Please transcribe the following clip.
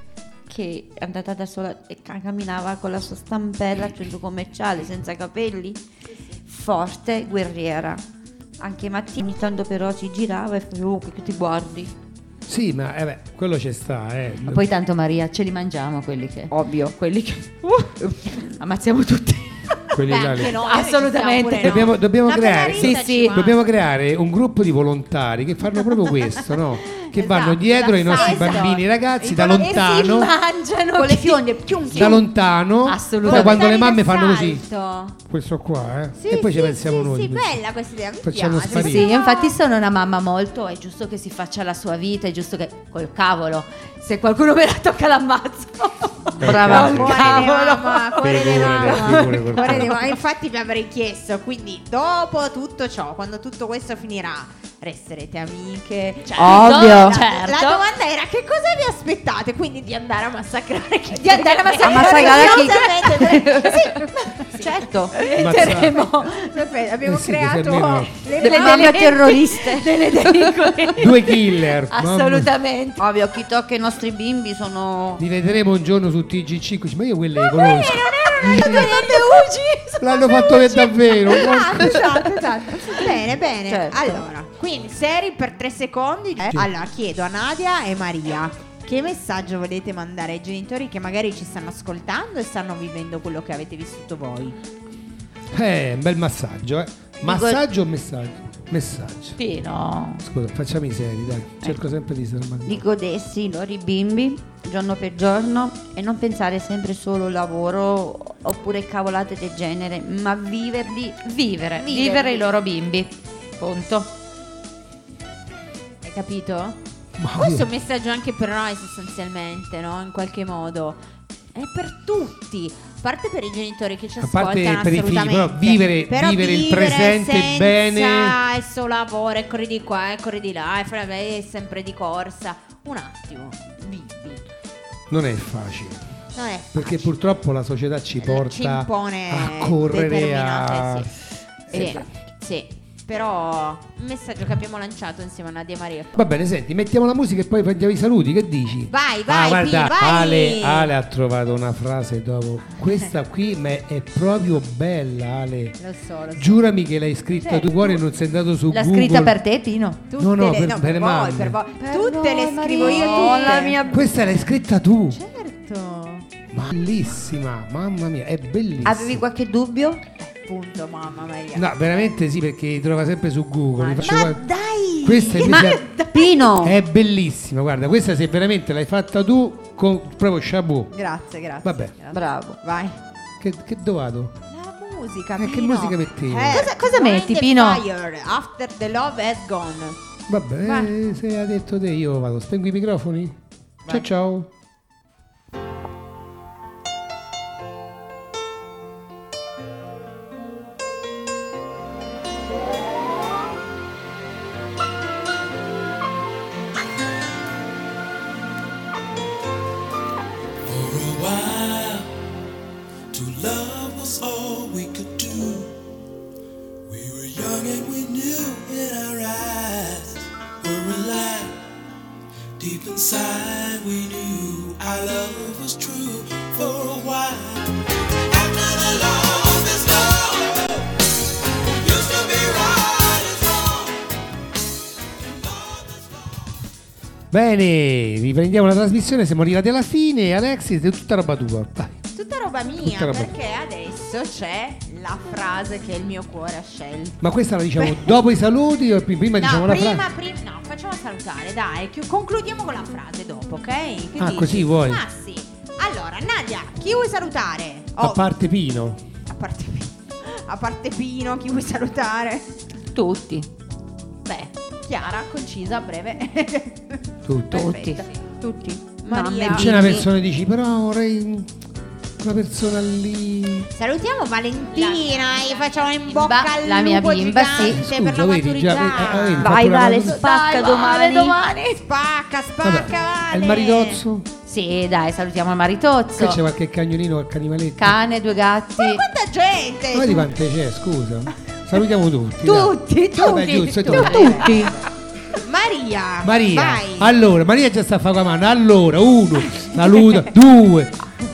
che è andata da sola e ca- camminava con la sua stampella al centro commerciale senza capelli, forte, guerriera. Anche Mattia ogni tanto però si girava e faceva "Oh, che ti guardi. Sì, ma eh beh, quello ci sta. Eh. Ma poi tanto Maria, ce li mangiamo quelli che... Ovvio. Quelli che... Uh! ammazziamo tutti. Quelli là li- Anche noi, Assolutamente. ci siamo pure Dobbiamo- noi. dobbiamo La creare- penalità Sì, ci sì. manca. Dobbiamo creare un gruppo di volontari che fanno proprio questo, no? Che vanno Esatto, dietro ai nostri esatto. bambini e ragazzi da E si lontano. mangiano Con le chi- fionde, chiun, Da chiun. lontano. Assolutamente. Sai, quando le mamme fanno così. Salto. Certo. Questo qua, eh? Sì, e poi sì, ci pensiamo sì, noi. Sì, di questo. bella questa idea. mi Facciamo piace. sparire. Sì, io infatti sono una mamma molto, è giusto che si faccia la sua vita, è giusto che... Col cavolo, se qualcuno me la tocca l'ammazzo. Brava. Col Cuore di cavolo. mamma, cuore di Figure, mamma, figure, per cuore di favore. mamma. Infatti vi avrei chiesto, quindi dopo tutto ciò, quando tutto questo finirà, resterete amiche. Cioè, Certo, Ovvio. certo. La domanda era che cosa vi aspettate? Quindi di andare a massacrare chi Di andare a massacrare- Ma sai guarda chi- Curiosamente, Certo, Ammazzate. Perfetto, abbiamo Eh sì, creato così almeno- le delle mamme terroriste. Delle delinquenti. Due killer. mamma mia. Assolutamente. Ovvio, chi tocca i nostri bimbi sono... Li vedremo un giorno su TG5. Ma io quelle le conosco. Ugi, L'hanno fatto per davvero. Esatto, esatto, esatto. Bene, bene. Certo. Allora, quindi seri per tre secondi. Eh, Allora, chiedo a Nadia e Maria. Che messaggio volete mandare ai genitori che magari ci stanno ascoltando e stanno vivendo quello che avete vissuto voi? Eh, un bel massaggio, eh. Massaggio o messaggio? Messaggio. Sì, no. Scusa, facciami seri, dai. Ecco. Cerco sempre di stare Li godessi i loro bimbi giorno per giorno e non pensare sempre solo al lavoro oppure cavolate del genere, ma viverli Eh, Vivere, vivere, i loro bimbi. Punto. Hai capito? Ma Questo è io- un messaggio anche per noi sostanzialmente, no? In qualche modo. È per tutti, a parte per i genitori che ci A parte ascoltano per i figli, assolutamente. però vivere- vivere il presente senza bene. il suo lavoro, e corri di qua, e corri di là, e fra- e sempre di corsa. Un attimo, vivi. Non è facile. Ah, Non ecco. è Perché purtroppo la società ci porta Eh, Ci impone a correre a... determinate, sì. Sì, sì. Però un messaggio che abbiamo lanciato insieme a Nadia e Maria. Va bene, senti, mettiamo la musica e poi prendiamo i saluti, che dici? Vai, vai, ah, guarda, Pi, vai. Ale, Ale ha trovato una frase dopo. Questa qui ma è è proprio bella, Ale. Lo so, lo so. Giurami che l'hai scritta tu cuore non sei andato su L'ha Google. scritta per te, Pino? Tutte No, no, per- le- per le voi, mamme. per voi. Per tutte noi, le scrivo io, Maria. tutte. La mia- Questa l'hai scritta tu. Certo. Bellissima, mamma mia, è bellissima. Avevi qualche dubbio? Punto, mamma Maria. No, veramente sì, perché li trova sempre su Google. li faccio Ma guard- dai! Questa è, Ma Pino! è bellissima, guarda, questa se veramente l'hai fatta tu con proprio Shabu. Grazie, grazie. Vabbè. grazie. Bravo. Vai. Che, che dove vado? La musica, Eh, che Pino. musica mettevo? Cosa- cosa Wind metti, the Pino? Fire, after the love has gone. Vabbè, eh, se ha detto te io vado. Spengo i microfoni. Ciao ciao. For a while, to love was all we could do. We were young and we knew in our eyes were alive. Deep inside, we knew our love was true for a while. After the love is gone, used to be right is wrong. Bene, riprendiamo la trasmissione, siamo arrivati alla fine. Alexis, è tutta roba tua. Vai. Tutta roba mia, Tutta roba- perché adesso c'è la frase che il mio cuore ha scelto. Ma questa la diciamo dopo i saluti o pri- prima no, diciamo la prima, frase? prima, no, facciamo salutare, dai, chi- concludiamo con la frase dopo, ok? Che Ah, così vuoi? Ah, sì. Allora, Nadia, chi vuoi salutare? A Oh, parte Pino. a parte Pino, a parte Pino, chi vuoi salutare? Tutti. Beh, chiara, concisa, breve. Tutto. Perfetta. Tutti. Maria. Maria. C'è una persona che dici, però vorrei quella persona lì. Salutiamo Valentina e facciamo in bocca Bimba, al la mia lupo bimba, sì. gigante per la vedi, già- eh, eh, vedi, maturità. fatto Vai una Vale, cosa- spacca domani. Spacca, spacca, Vabbè, è Vale. il maritozzo? Sì, dai, salutiamo il Che maritozzo. c'è qualche cagnolino, qualche animaletto? Cane, due gatti. Ma quanta gente! Ma di quante c'è, scusa. Salutiamo tutti. Tutti, dai. Vabbè, tutti, giusto, tutti. tutti. Tutti. Maria! Maria, Ah, Vai! allora, Maria già sta a fare con la mano. Allora, uno, saluta, due.